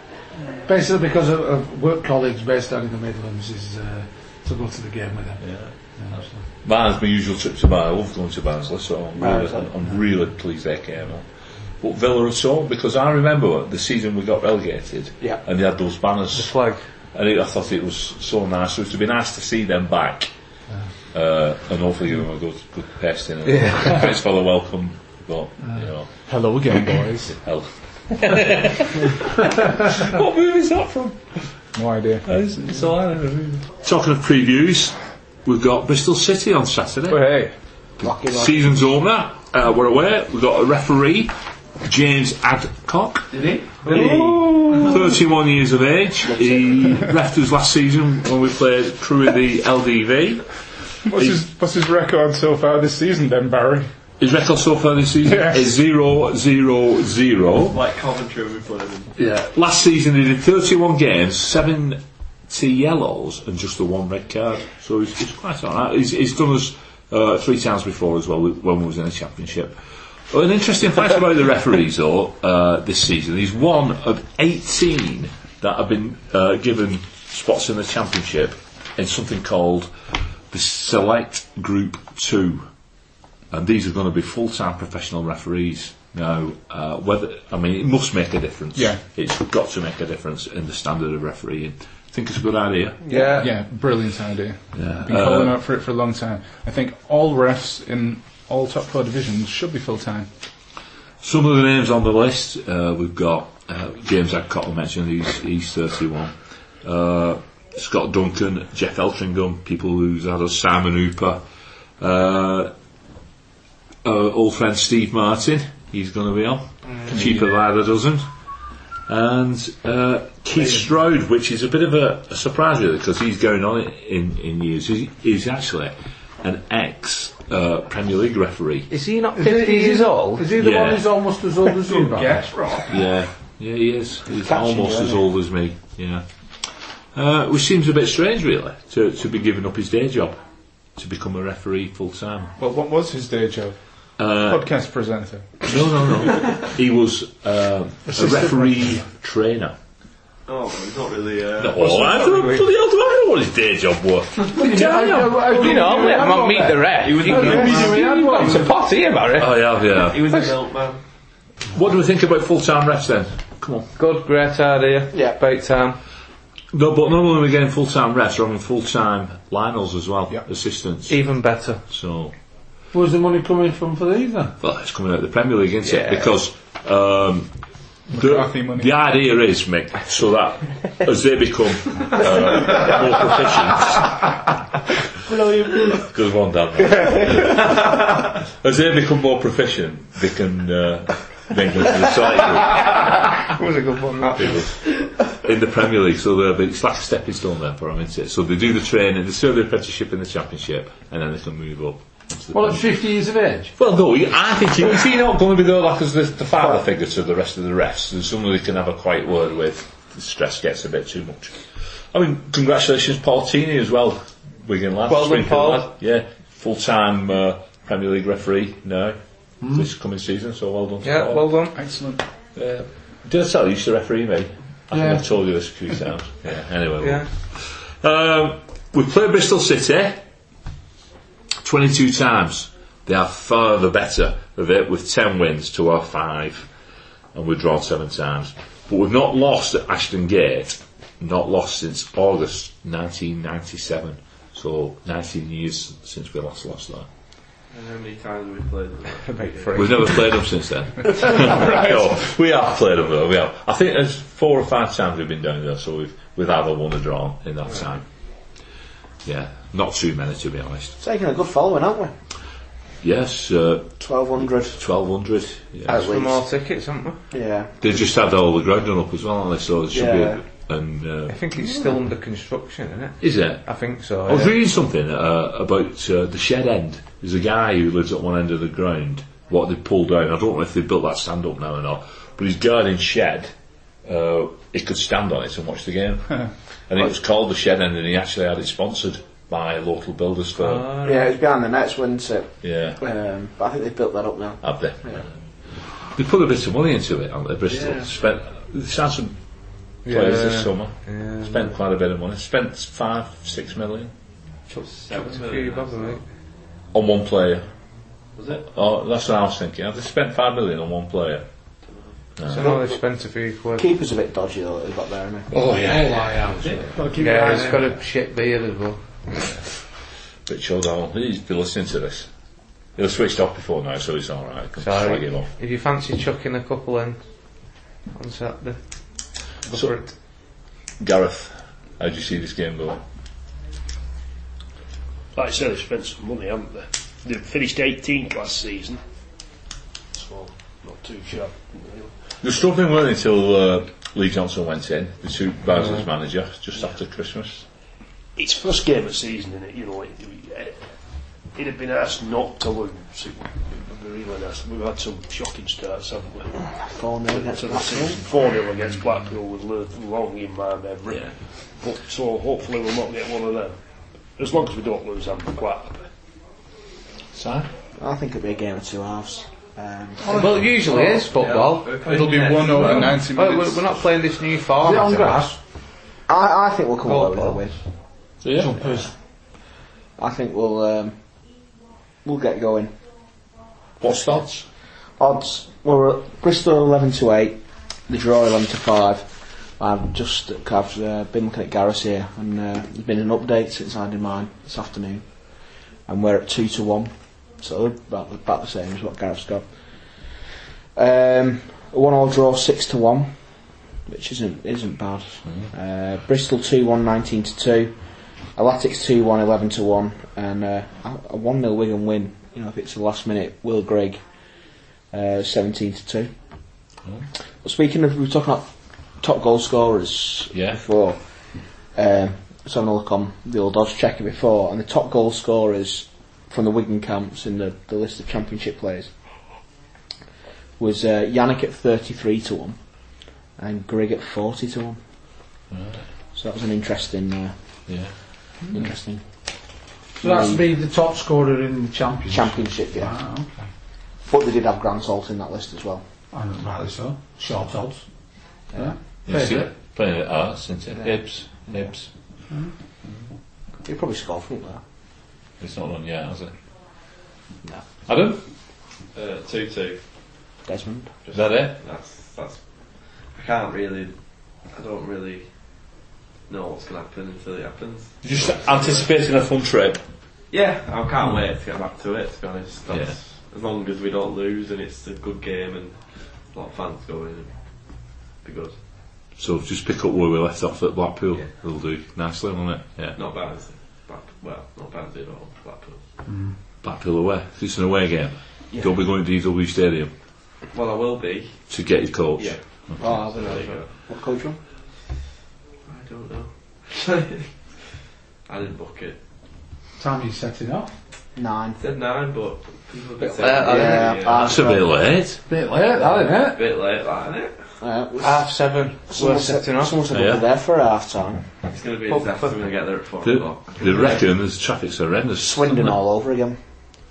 Basically, because of, of work colleagues based down in the Midlands, is uh, to go to the game with them. Yeah, so. Mine's my usual trip to Barnsley. I love going to Barnsley, so I'm really, Barnsley. I'm really pleased they came on. But Villa at home, because I remember the season we got relegated Yeah. and they had those The banners. flag. and it, I thought it was so nice. So it would be nice to see them back, uh, and hopefully give them a good, good testing. And Thanks for the welcome, but you know, Hello again, boys. hell. what movie is that from? No idea. Uh, It's, it's all I Talking of previews, we've got Bristol City on Saturday. Well, hey. Rocky Road. Season's over. Uh, we're aware We've got a referee, James Adcock. Did it? 31 years of age. He left us last season when we played Crewe the LDV. What's his, what's his record so far this season, then, Barry? His record so far this season Yes. is 0 0 0. Like Coventry we played them. Yeah. Last season he did 31 games, 70 yellows, and just the one red card. So he's, he's quite alright. He's, he's done us uh, three times before as well when we was in the Championship. Well, an interesting fact about the referees, though, uh, this season, he's one of 18 that have been uh, given spots in the Championship in something called the Select Group 2 and these are going to be full-time professional referees now. Uh, whether I mean, it must make a difference. Yeah. it's got to make a difference in the standard of refereeing. I think it's a good idea. Yeah. Yeah, brilliant idea. Yeah. Been calling out for it for a long time. I think all refs in all top four divisions should be full time. Some of the names on the list uh, we've got uh, James Adcock mentioned. He's he's 31. Uh, Scott Duncan, Jeff Eltringham, people who's had us, Simon Hooper, uh, our old friend Steve Martin. He's going to be on Mm. cheaper by the dozen. And uh, Keith Strode, which is a bit of a, a surprise really, because he's going on in, in years. He's, he's actually an ex uh, Premier League referee. Is he not 50 years old? Is he the Yeah. one who's almost as old as you, Barry? Yes, Rob. Yeah, yeah, he is. He's Catching almost you, as isn't he? old as me. Yeah, uh, which seems a bit strange, really, to to be giving up his day job to become a referee full time. Well, what was his day job? Podcast presenter. No, no, no. he was um, a referee trainer. Oh, but he's not really. Uh, No, I don't bloody hell do I know what his day job was. You know, let him on meet the ref. He was You- in the you- milkman. you- You've got some pot here, Barry. I have, yeah. He was a milkman. What do we think about full time refs then? Come on. Good, great idea. Yeah. Bait time. No, but not only are we getting full time refs, we're having full time Lionels as well, Yep. assistants. Even better. So. Where's the money coming from for these then? Well, it's coming out of the Premier League, isn't Yeah. it? Because um, McCarthy the, money. the idea is, Mick, so that as they become uh, more proficient, because one down, as they become more proficient, they can uh, then go to the side That was a good one, that. in the Premier League. So they're- it's like a stepping stone there for them, isn't it? So they do the training, they serve the apprenticeship in the Championship, and then they can move up. into the Well, Premier at 50 years of age? Well, no, he- I think he, is he not going to be there like as the, the father figure to the rest of the refs? And someone they can have a quiet word with. The stress gets a bit too much. I mean, congratulations, Paul Tini as well. Wigan lad, Well done, Springfield Paul. lad. Yeah, full time uh, Premier League referee now this coming season. So well done. to Hmm. Yeah, Paul. well done. Excellent. Yeah. Did I tell you he used to referee me? I Yeah. think I told you this a few times. Yeah. Anyway, Yeah. um, we played Bristol City 22 times. They are far the better of it with 10 wins to our 5. And we've drawn 7 times. But we've not lost at Ashton Gate. Not lost since August 1997. So 19 years since we last lost that. And how many times have we played them? About three. We've never played them since then. No, we have played them though. We have. I think there's four or five times we've been down there, so we've we've either won or drawn in that time. Yeah, not too many to be honest. Taking a good following, aren't we? Yes, uh, 1200. twelve hundred. Yeah. Asked for more tickets, haven't we? Yeah. They just had all the ground done up as well, haven't they? So it should Yeah. be. A, and uh, I think it's still under construction, isn't it? is it? I think so. I was yeah. reading something uh, about uh, the shed end. There's a guy who lives at one end of the ground. What they pulled down, I don't know if they built that stand up now or not. But his garden shed, uh, he could stand on it and watch the game. and it was called the shed end, and he actually had it sponsored by a local builders firm. Ah. Yeah, it was behind the nets, wasn't it? yeah, Um, but I think they've built that up now. have they? They put a bit of money into it, haven't they? Bristol Yeah. spent. They signed some players this Yeah. summer. Yeah. Spent quite a bit of money. Spent five, six million It's Seven a few million. above them, mate. on one player. Was it? Oh, that's what I was thinking. Have they spent five million on one player? So now they've spent a few quid. Keeper's a bit dodgy though that they've got there, isn't he? Oh yeah, Yeah, he's got a shit beard as well. But Joe Donald, he's been listening to this. He'll have switched off before now, so he's alright. Can Sorry. slag him off. If you fancy chucking a couple in on Saturday, go So- for it. Gareth, how do you see this game going? Like I said, they spent some money, haven't they? They finished 18th last season, so not too sharp. They were struggling, weren't they, until uh, Lee Johnson went in, the two Bowser's manager, just after Christmas. It's first game of the season, is it? You know, it, it, it'd have been nice not to lose. It would be really nice. We've had some shocking starts, haven't we? 4 0 against Blackpool. 4 0 against Blackpool was lo- long in my memory. Yeah. But, so hopefully we'll not get one of them. As long as we don't lose, I'm quite happy. Sorry? I think it'll be a game of two halves. Um, Well, it usually is football. It'll be one over 90 Well, we're minutes. we're not playing this new format. on have grass? I, I think we'll come away with a win. Jumpers. I think we'll um, we'll get going. What's that? Odds were at Bristol 11 to 8, the draw 11 to 5. I've just I've uh, been looking at Gareth's here, and uh, there's been an update since I did mine this afternoon, and we're at 2 to 1, so about, about the same as what Gareth's got. Um, a one all draw 6 to 1, which isn't isn't bad. Uh, Bristol 2 1, 19 to 2. Athletics 2 1, 11 to 1, and uh, a- a 1 nil Wigan win. You know, if it's the last minute, Will Grigg uh, 17 to 2. Well, speaking of, we were talking about top goal scorers Yeah. before. Um, so having a look on the old odds checker before, and the top goal scorers from the Wigan camps in the, the list of championship players was uh, Yannick at 33 to 1 and Grigg at 40 to 1. So that was an interesting, uh, Hmm. Yeah. interesting Hmm. So that's me, the top scorer in the championship. championship, yeah. Ah, okay. But they did have Grant Salt in that list as well. And rightly so. Short odds. Yeah. You see Favourite. it? Playing at Arts, isn't it? Hibs. Hibs. He probably scored from there. It's not run yet, has it? No. Adam? Uh, two two. Desmond. Is that it? That's that's. I can't really. I don't really know what's going to happen until it happens. You're just anticipating a fun trip. Yeah, I can't wait to get back to it. To be honest, that's, Yeah. as long as we don't lose and it's a good game and a lot of fans going, it'll be good. So just pick up where we left off at Blackpool. Yeah. It'll do nicely, won't it? Yeah. Not bad, is it? Black, well, not bad at all. Blackpool. Blackpool away. It's an away game. You'll be going to DW Stadium Well, I will be. to get your coach. Yeah. Oh, So there you go. What coach one? I don't know. I didn't book it. Time you setting up. Nine. Said nine, but people get said late, yeah. That's a bit late. Oh, Bit late, that isn't it? a bit late, that, isn't it? Uh, it was- Half seven. We're Someone said, setting off. someone said we Yeah. were there for half time. It's going to be a disaster when I get there at four They, o'clock. they reckon the traffic's horrendous. Swindon all over again.